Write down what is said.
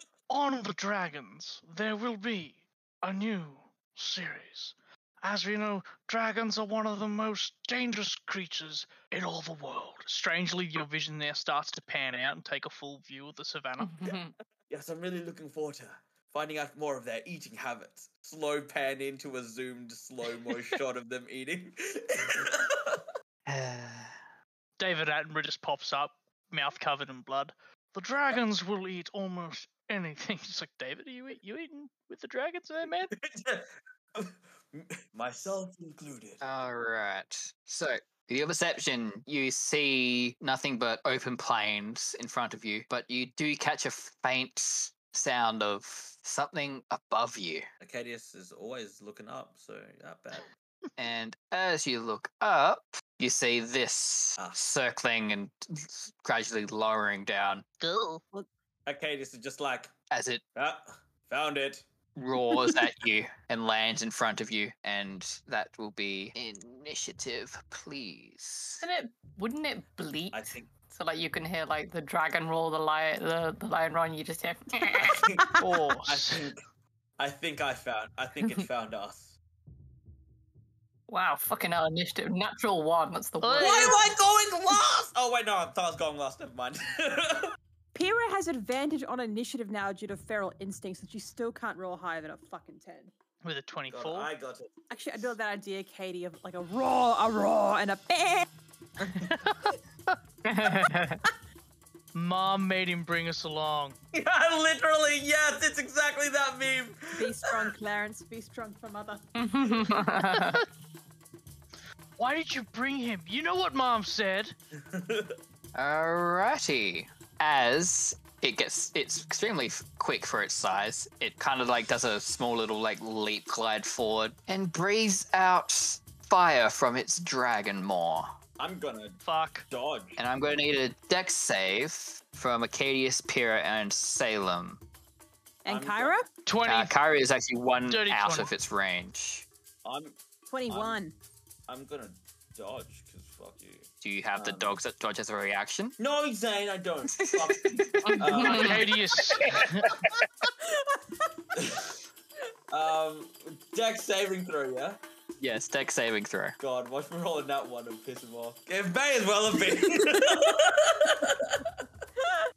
On the dragons, there will be a new series. As we know, dragons are one of the most dangerous creatures in all the world. Strangely, your vision there starts to pan out and take a full view of the savannah. Mm-hmm. Yes, I'm really looking forward to finding out more of their eating habits. Slow pan into a zoomed slow mo shot of them eating. Uh, David Attenborough just pops up, mouth covered in blood. The dragons will eat almost anything. It's like, David, are you, eat- you eating with the dragons there, man? Myself included. All right. So, with your perception, you see nothing but open plains in front of you, but you do catch a faint sound of something above you. Acadius is always looking up, so not bad. And as you look up, you see this Ah. circling and gradually lowering down Go. Acadius is just like, as it ah, found it. roars at you and lands in front of you. And that will be initiative, please. Isn't it? Wouldn't it bleat? I think. So like you can hear like the dragon roar, the lion, the, the lion roar, and you just hear. I think. I Horse. think. I think I found. I think it found us. wow, fucking hell, initiative, natural one. That's the Oi. worst. Why am I going last? Oh wait, no, I thought I was going last. Never mind. Pyrrha has advantage on initiative now due to feral instincts, and she still can't roll higher than a fucking 10. With a God, 24. I got it. Actually, I do have that idea, Katie, of like a roar, a roar, and a bang. Mom made him bring us along. Yeah, literally, yes, it's exactly that meme. Be strong, Clarence. Be strong for mother. Why did you bring him? You know what Mom said. Alrighty. As it gets, it's extremely f- quick for its size. It kind of like does a small little like leap glide forward and breathes out fire from its dragon maw. I'm gonna Fuck. dodge. And I'm going to need a dex save from Acadius, Pyrrha, and Salem. And I'm Kyra? 20. Uh, Kyrie is actually one Dirty out 20. of its range. I'm 21. I'm gonna dodge because fuck you. Do you have the Um, dogs that dodge as a reaction? No, Zane, I don't. Fuck you. Um, Arcadius. Um, Dex saving throw, yeah? Yes, dex saving throw. God, watch me rolling that one and piss him off. It may as well have been.